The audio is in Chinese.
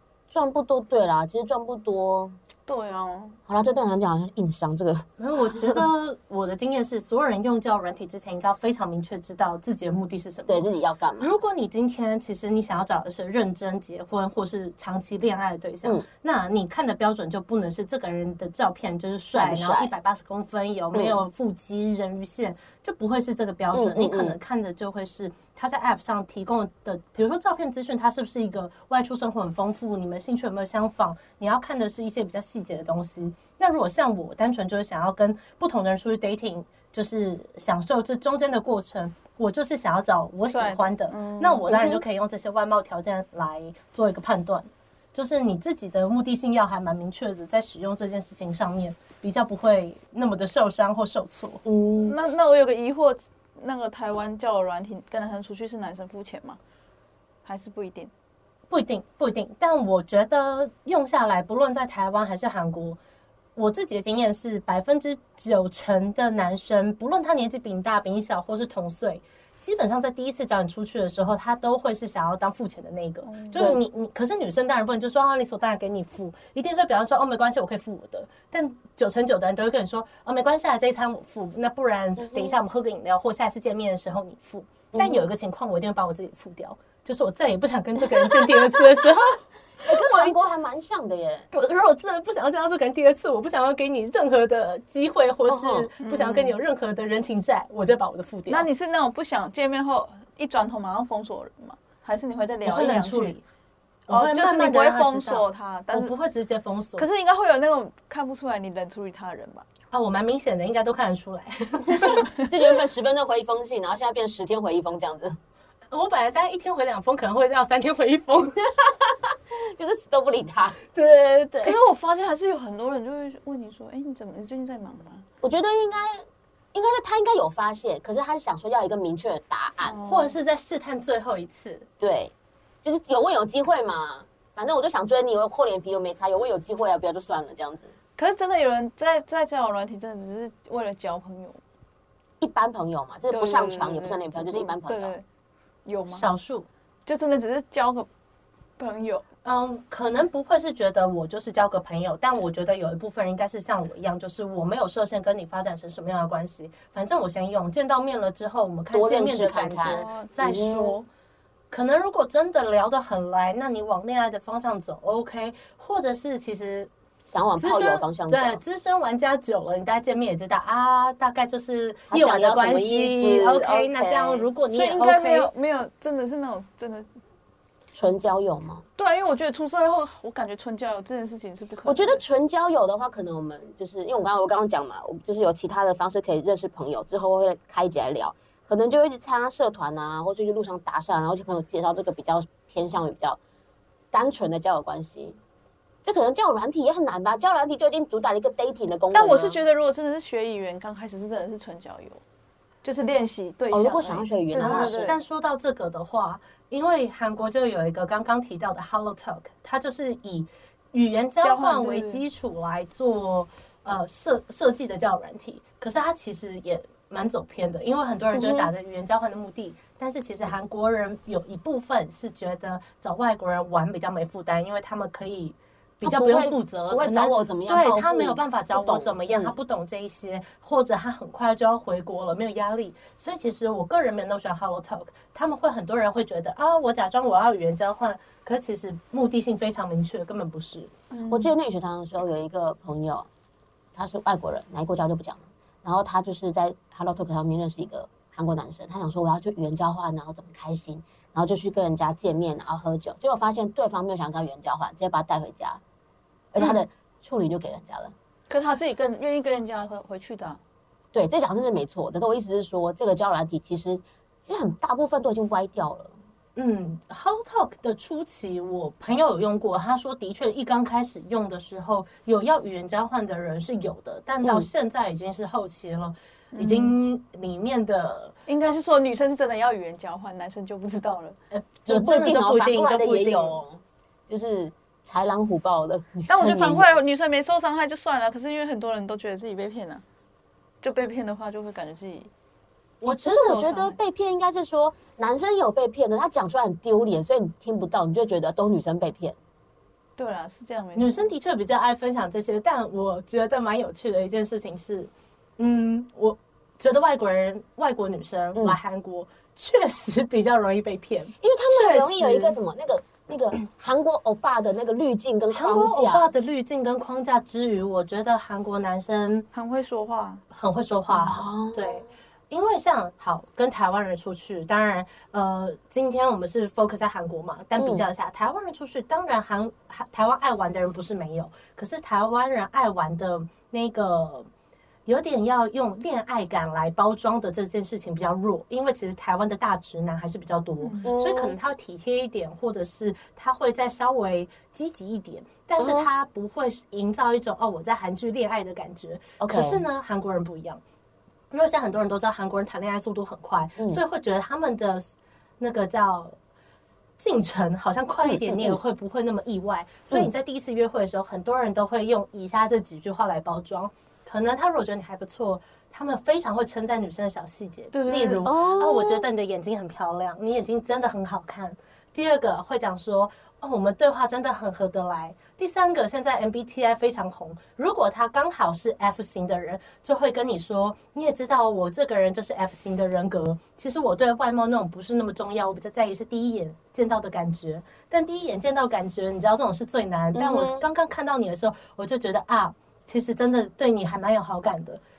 赚不多。对啦，其实赚不多。对啊，好啦，这段讲讲好像硬伤这个。然后我觉得我的经验是，所有人用交友软体之前，应该要非常明确知道自己的目的是什么。对自己要干嘛。 如果你今天其实你想要找的是认真结婚或是长期恋爱的对象，嗯那你看的标准就不能是这个人的照片就是帅，帅不帅然后一百八十公分有没有腹肌、人鱼线，就不会是这个标准。嗯嗯你可能看的就会是他在 App 上提供的，比如说照片资讯，他是不是一个外出生活很丰富，你们兴趣有没有相仿？你要看的是一些比较细节的东西。那如果像我，单纯就是想要跟不同的人出去 dating，就是享受这中间的过程。我就是想要找我喜帅的欢的，嗯那我当然嗯哼就可以用这些外貌条件来做一个判断，就是你自己的目的性要还蛮明确的，在使用这件事情上面比较不会那么的受伤或受挫。嗯，那那我有个疑惑，那个台湾交友软体跟男生出去是男生付钱吗？还是不一定？不一定，不一定，但我觉得用下来，不论在台湾还是韩国，我自己的经验是，百分之九成的男生，不论他年纪比你大、比你小，或是同岁。基本上在第一次找你出去的时候，他都会是想要当付钱的那一个，就是你你。可是女生当然不能就说啊理所当然给你付，一定说比方说哦没关系我可以付我的，但九成九的人都会跟你说哦没关系啊这一餐我付，那不然等一下我们喝个饮料或下次见面的时候你付。但有一个情况我一定会把我自己付掉，就是我再也不想跟这个人见第二次的时候，欸跟韩国还蛮像的耶。我如果真的不想要见到这个人第二次，我不想要给你任何的机会，或哦是不想要跟你有任何的人情债，我就把我的付掉。那你是那种不想见面后一转头马上封锁人吗？还是你会再我聊会一两冷处句理？，我哦，会就是慢慢地你不会让他封知道锁他，但我是不会直接封锁。可是应该会有那种看不出来你冷处理他的人吧？啊，我蛮明显的，应该都看得出来。就原本十分钟回一封信，然后现在变十天回一封这样子，我本来大概一天回两封，可能会到三天回一封。就是死都不理他。对对可对是，我发现还是有很多人就会问你说，哎、你怎么你最近在忙吗？我觉得应该，应该是他应该有嗯发现，可是他是想说要一个明确的答案。或者是在试探最后一次。对，就是有问有机会嘛。反正我就想追你，我厚脸皮又没差，有问有机会啊，不要就算了这样子。可是真的有人在在交友软体，真的只是为了交朋友，一般朋友嘛，就是不上床也不算对脸嗯皮，就是一般朋对友。对，有吗？少数。就真的只是交个朋友，嗯，可能不会是觉得我就是交个朋友，但我觉得有一部分人应该是像我一样，就是我没有设限跟你发展成什么样的关系，反正我先用，见到面了之后，我们看多认见面的识看感觉看哦再说。可能如果真的聊得很来，那你往恋爱的方向走，OK，或者是其实想往资炮友深方向走，对资深玩家久了，你大家见面也知道啊，大概就是他夜想晚要的什关么意系思，OK， ，OK 那这样如果你所以也应该 OK，没有没有真的是那种真的纯交友吗？对，啊因为我觉得出社会后，我感觉纯交友这件事情是不可能的。我觉得纯交友的话，可能我们就是因为我刚刚我刚刚讲嘛，我们就是有其他的方式可以认识朋友，之后会开一集来聊，可能就会去参加社团啊，或者去路上搭讪啊，然后去朋友介绍这个比较偏向于比较单纯的交友关系。这可能交友软体也很难吧？交友软体就已经主打了一个 dating 的功能了。啊但我是觉得，如果真的是学语言，刚开始是真的是纯交友，就是练习对象而哦已。如果想要学语言的话啊对对对，但说到这个的话，因为韩国就有一个刚刚提到的 Hello Talk，它就是以语言交交换换对为基础来做呃设设计的交友软体，可是它其实也蛮走偏的，因为很多嗯人就是打着语言交换的目的。但是其实韩国人有一部分是觉得找外国人玩比较没负担，因为他们可以比他较不不用会负责，不会可找能我怎么样报复对他没有办法找不我懂怎么样，嗯他不懂这一些，或者他很快就要回国了，没有压力。所以其实我个人没有那么喜欢 Hello Talk，他们会很多人会觉得啊，我假装我要语言交换，可其实目的性非常明确，根本不是。我记得念语学堂的时候，有一个朋友，他是外国人，哪一国家就不讲了。然后他就是在 Hello Talk 上面认识一个韩国男生，他想说我要去语言交换，然后怎么开心，然后就去跟人家见面，然后喝酒。结果发现对方没有想跟他语言交换，直接把他带回家，而且他的处女就给人家了。可他自己跟愿意跟人家回回去的啊、对，这讲真是没错的。但我意思是说，这个交友软体其实其实很大部分都已经歪掉了。嗯，Hello Talk 的初期，我朋友有用过，他说的确一刚开始用的时候，有要语言交换的人是有的，但到嗯现在已经是后期了，已经里面的。应该是说女生是真的要语言交换，男生就不知道 了。呃就就不一真的定都哦，不一反定，过来都的不一也定有哦，就是豺狼虎豹的。 但我觉得反过，来，女生没受伤害就算了。可是因为很多人都觉得自己被骗了、就被骗的话，就会感觉自己我其真实的我受觉伤得欸被骗应该是说男生有被骗的，他讲出来很丢脸，所以你听不到，你就觉得都女生被骗。对啦，是这样没错女生的确比较爱分享这些，但我觉得蛮有趣的一件事情是，嗯，我觉得外国人、外国女生嗯来韩国确实比较容易被骗。因为他们很容确易有一个实什么那个那 个韩国欧巴的那个滤镜跟韩国框欧巴架，的滤镜跟框架之余，我觉得韩国男生很会说话，很会说话，哦对。因为像好跟台湾人出去，当然，呃，今天我们是 focus 在韩国嘛，但比较一下、台湾人出去，当然韩韩台湾爱玩的人不是没有，可是台湾人爱玩的那个有点要用恋爱感来包装的这件事情比较弱，因为其实台湾的大直男还是比较多，嗯所以可能他会体贴一点，或者是他会再稍微积极一点，但是嗯他不会营造一种哦我在韩剧恋爱的感觉。 OK 可是呢，韩国人不一样，因为现在很多人都知道韩国人谈恋爱速度很快，嗯所以会觉得他们的那个叫。进程好像快一嗯嗯点，嗯你也会不会那么意外？所以你在第一次约会的时候，很多人都会用以下这几句话来包装。可能他如果觉得你还不错，他们非常会称赞女生的小细节，对对例对如哦啊，我觉得你的眼睛很漂亮，你眼睛真的很好看。第二个会讲说，哦，我们对话真的很合得来。第三个，现在 MBTI 非常红，如果他刚好是 F 型的人，就会跟你说，你也知道我这个人就是 F 型的人格。其实我对外貌那种不是那么重要，我比较在意是第一眼见到的感觉。但第一眼见到感觉，你知道这种是最难。但嗯我哼刚刚看到你的时候，我就觉得啊，其实真的对你还蛮有好感的。